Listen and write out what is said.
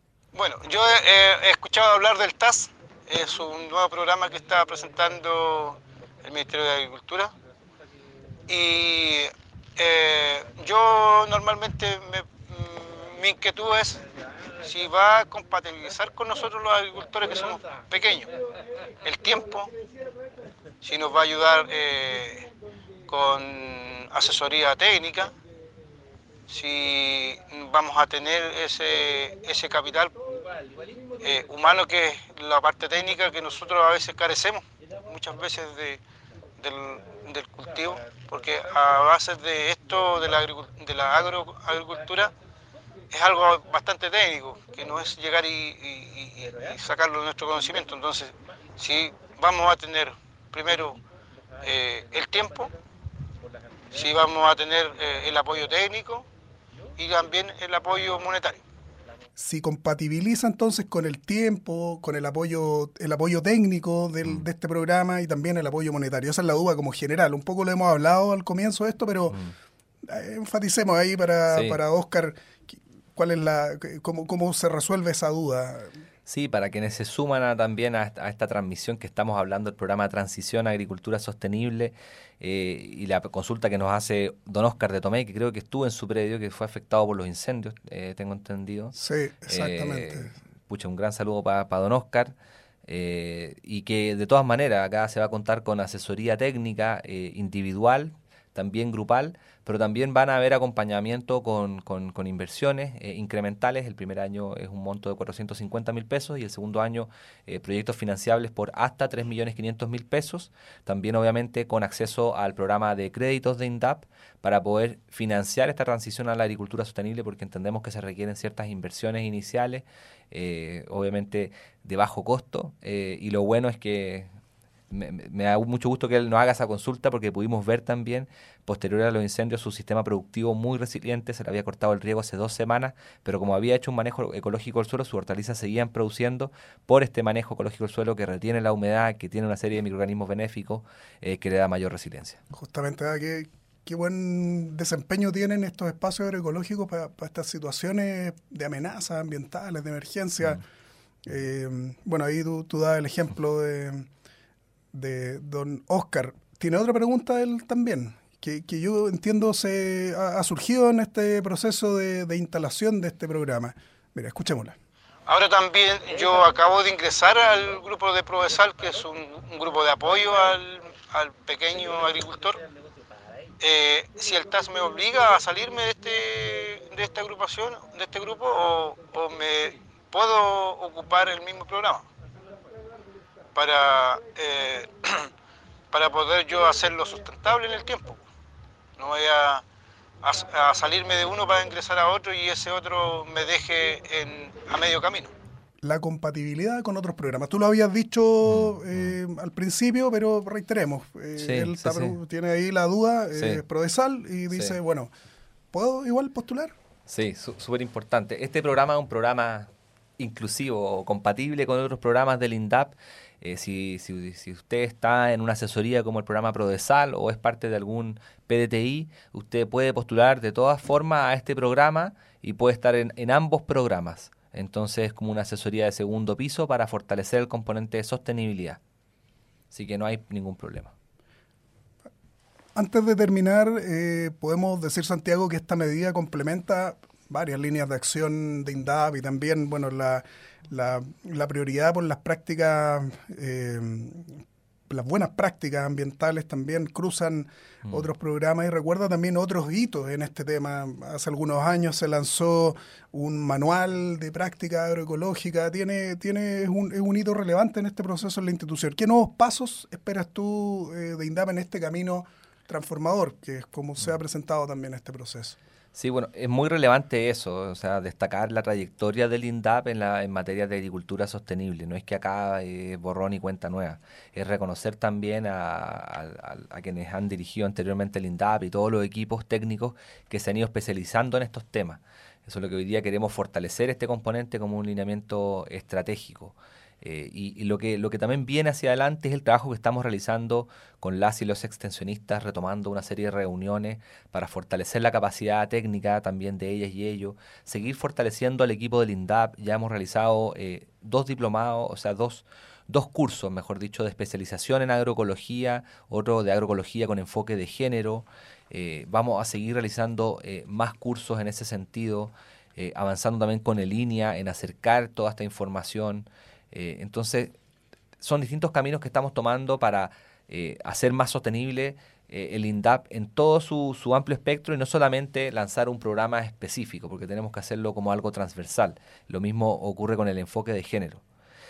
Bueno, yo he, escuchado hablar del TAS, es un nuevo programa que está presentando el Ministerio de Agricultura y eh, yo normalmente me, mi inquietud es si va a compatibilizar con nosotros los agricultores que somos pequeños, el tiempo, si nos va a ayudar... Eh, con asesoría técnica, si vamos a tener ese, ese capital eh, humano que es la parte técnica que nosotros a veces carecemos, muchas veces de, del, cultivo, porque a base de esto, de la, de la agroagricultura, es algo bastante técnico, que no es llegar y, y, y sacarlo de nuestro conocimiento. Entonces, si vamos a tener primero eh, el tiempo, si vamos a tener eh, el apoyo técnico y también el apoyo monetario. Si compatibiliza entonces con el tiempo, con el apoyo, el apoyo técnico del, mm. de este programa y también el apoyo monetario. Esa es la duda como general. Un poco lo hemos hablado al comienzo de esto, pero mm. enfaticemos ahí para, sí. para Oscar ¿Cuál es la, cómo, cómo se resuelve esa duda? Sí, para quienes se suman también a esta, transmisión que estamos hablando, el programa Transición a Agricultura Sostenible eh, y la consulta que nos hace don Oscar de Tomé, que creo que estuvo en su predio, que fue afectado por los incendios, eh, tengo entendido. Sí, exactamente. Eh, pucha, un gran saludo para don Oscar. y que de todas maneras acá se va a contar con asesoría técnica individual, también grupal, pero también van a haber acompañamiento con, con, inversiones eh, incrementales. El primer año es un monto de 450 mil pesos y el segundo año eh, proyectos financiables por hasta 3 millones 500 mil pesos. También obviamente con acceso al programa de créditos de INDAP para poder financiar esta transición a la agricultura sostenible porque entendemos que se requieren ciertas inversiones iniciales, eh, obviamente de bajo costo. y lo bueno es que me, da mucho gusto que él nos haga esa consulta porque pudimos ver también, posterior a los incendios, su sistema productivo muy resiliente, se le había cortado el riego hace dos semanas, pero como había hecho un manejo ecológico del suelo, sus hortalizas seguían produciendo por este manejo ecológico del suelo que retiene la humedad, que tiene una serie de microorganismos benéficos eh, que le da mayor resiliencia. Justamente, ah, qué, qué buen desempeño tienen estos espacios agroecológicos para, estas situaciones de amenazas ambientales, de emergencia. Mm. Eh, bueno, ahí tú, tú das el ejemplo de de don Oscar. Tiene otra pregunta él también, que, yo entiendo se ha, surgido en este proceso de, instalación de este programa. Mira, escuchémosla. Ahora también yo acabo de ingresar al grupo de Provesal, que es un, grupo de apoyo al, pequeño agricultor. Eh, si el TAS me obliga a salirme de, este, de esta agrupación, de este grupo, o, o me puedo ocupar el mismo programa para, eh, para poder yo hacerlo sustentable en el tiempo. No voy a, salirme de uno para ingresar a otro y ese otro me deje en, a medio camino. La compatibilidad con otros programas. Tú lo habías dicho eh, al principio, pero reiteremos. Eh, él tiene ahí la duda, eh, Prodesal, y dice, bueno, ¿puedo igual postular? Sí, súper importante. Este programa es un programa inclusivo o compatible con otros programas del INDAP eh, si, usted está en una asesoría como el programa Prodesal o es parte de algún PDTI, usted puede postular de todas formas a este programa y puede estar en, en ambos programas. Entonces es como una asesoría de segundo piso para fortalecer el componente de sostenibilidad. Así que no hay ningún problema. Antes de terminar, eh, podemos decir, Santiago, que esta medida complementa varias líneas de acción de INDAP y también, bueno, la, la, prioridad por las prácticas, eh, las buenas prácticas ambientales también cruzan mm. otros programas y recuerda también otros hitos en este tema. Hace algunos años se lanzó un manual de práctica agroecológica, tiene, tiene un, es un hito relevante en este proceso en la institución. ¿Qué nuevos pasos esperas tú eh, de INDAP en este camino transformador, que es como se ha mm. presentado también este proceso? Sí, bueno, es muy relevante eso, o sea, destacar la trayectoria del INDAP en, la, en materia de agricultura sostenible. No es que acá es borrón y cuenta nueva, es reconocer también a, quienes han dirigido anteriormente el INDAP y todos los equipos técnicos que se han ido especializando en estos temas. Eso es lo que hoy día queremos fortalecer este componente como un lineamiento estratégico. Eh, y, lo, que, lo que también viene hacia adelante es el trabajo que estamos realizando con las y los extensionistas, retomando una serie de reuniones para fortalecer la capacidad técnica también de ellas y ellos, seguir fortaleciendo al equipo del INDAP. Ya hemos realizado eh, dos diplomados, o sea, dos, dos cursos, mejor dicho, de especialización en agroecología, otro de agroecología con enfoque de género. Eh, vamos a seguir realizando más cursos en ese sentido, avanzando también con el INEA en acercar toda esta información. Eh, entonces, son distintos caminos que estamos tomando para eh, hacer más sostenible eh, el INDAP en todo su, amplio espectro y no solamente lanzar un programa específico, porque tenemos que hacerlo como algo transversal. Lo mismo ocurre con el enfoque de género.